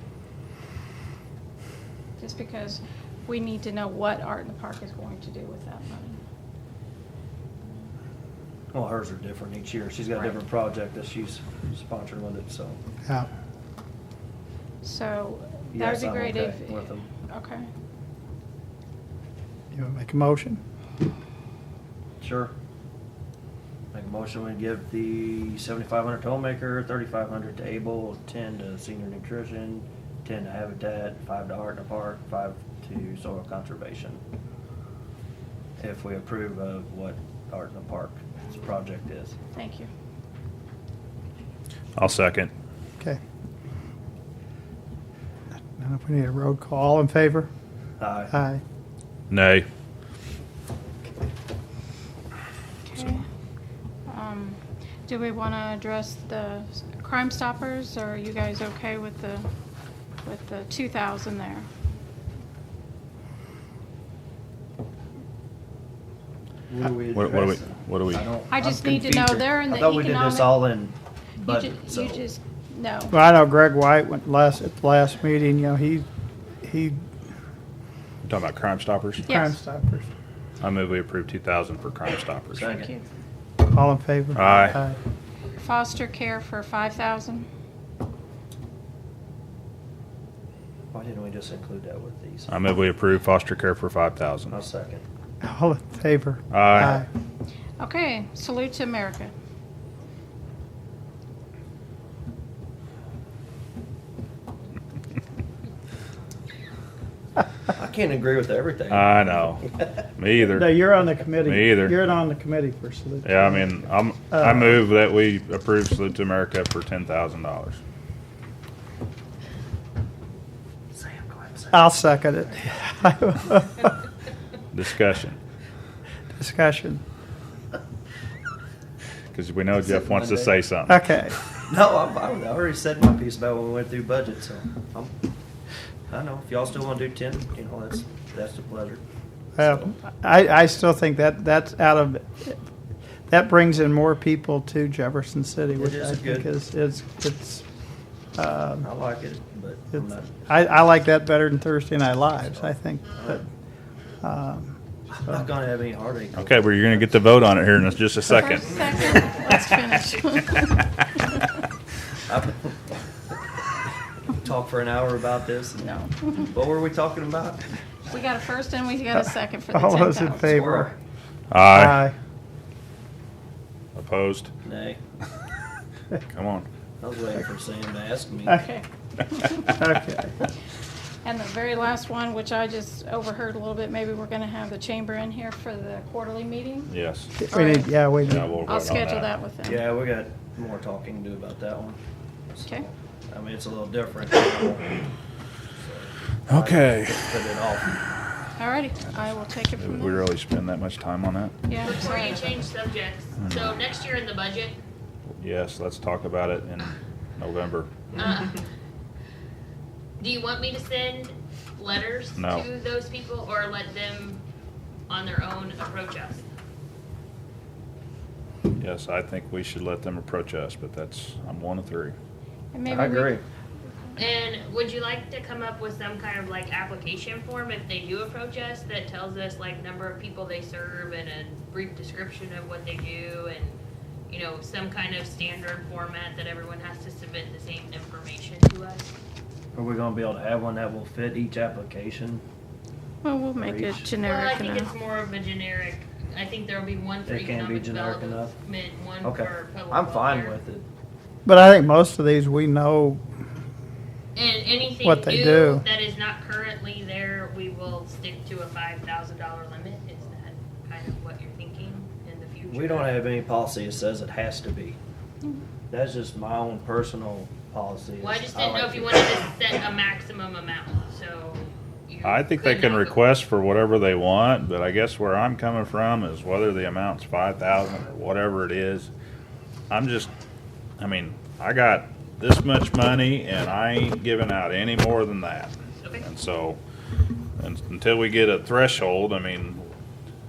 Just because we need to know what Art in the Park is going to do with that money. Well, hers are different each year. She's got a Right. different project that she's sponsored with it, so. Yeah. So that would Yes, be I'm great okay if. with 'em. Okay. You want to make a motion? Sure. Make a motion, we give the seventy-five hundred to Homemaker, thirty-five hundred to Able, ten to Senior Nutrition, ten to Habitat, five to Art in the Park, five to Soil Conservation. If we approve of what Art in the Park's project is. Thank you. I'll second. Okay. I don't know if we need a road call. All in favor? Uh, Aye. Aye. Nay. Okay. Um, Do we want to address the Crime Stoppers, or are you guys okay with the, with the 2,000 there? What, what do we? What do we? I don't- I I'm just need to know confused. they're in I the thought we did this economic- all in You budget, ju- so. You just, no. Well, I know Greg White went last, at the last meeting, you know, he, he, You're talking about Crime Stoppers. Yeah. Crime Yes. Stoppers. I move we approve two thousand for Crime Stoppers. Second. Thank you. All in favor? Aye. Foster care for 5,000? Why didn't we just include that with these? I move we approve foster care for five I'll thousand. second. Aye. All in favor? Aye. Okay, salute to America. I can't agree with everything. I know. Me No, either. you're on the committee. Me either. You're on the committee for salute. Yeah, I mean, I'm, Uh. I move that we approve Salute to America for ten thousand dollars. Sam, go ahead and say it. I'll second it. Discussion, Discussion. because we know Is it Jeff wants to Monday? say something. Okay. No, I'm, I'm- I already said my piece about when we went through budget, so I'm, I don't know, if y'all still wanna do ten, you know, that's, that's a pleasure. Well, Uh, I, I still think that that's out of, that brings in more people to Jefferson City, which is I think good. is, it's, it's, uh, I like it, but I'm it's, not, I, I like that better than Thursday Night Lives, I think, but, um, I'm not gonna have any heartache. Okay, well, you're gonna get to vote on it here in just a second. First, second, let's finish. I- Talk for an hour about this. and- No. What were we talking about? We got a first and we got a second for the All those in 10,000. favor? Squirrel. Aye. Opposed? Nay, Come on. I was waiting for Sam to ask me. Okay, Okay. okay. And the very last one, which I just overheard a little bit, maybe we're gonna have the chamber in here for the quarterly meeting. Yes. We need, yeah, we Yeah, need, we'll vote I'll on schedule that with them. Yeah, we got more talking to do about that one. So, Okay. I mean, it's a little different. so I Okay. just Put it off. Alrighty, I will take it from Did we there. really spend that much time on that? Yeah, I'm Before sorry. you change subjects, so next year in the budget, Yes, let's talk about it in November. uh, do you want me to send letters No. to those people or let them on their own approach us? Yes, I think we should let them approach us, but that's, I'm one of three. And maybe I we- agree. And would you like to come up with some kind of like application form if they do approach us that tells us like number of people they serve and a brief description of what they do and, you know, some kind of standard format that everyone has to submit the same information to us? Are we gonna be able to have one that will fit each application? Well, we'll make it Reach. Well, I generic think it's enough. more of a generic, I think there'll be one for It can be economic generic development, one Okay, for public I'm fine welfare. with it. but I think most of these we know, And anything What they do. new that is not currently there, we will stick to a five thousand dollar limit, is that kind of what you're thinking in the future? We don't have any policy that says it has to be. Mm-hmm. That's just my own personal policy. Well, I just I didn't know like if it. you wanted to set a maximum amount, so. you I think they could can have a- request for whatever they want, but I guess where I'm coming from is whether the amount's five thousand or whatever it is. I'm just, I mean, I got this much money and I ain't giving out any more than that. Okay. And so, and until we get a threshold, I mean,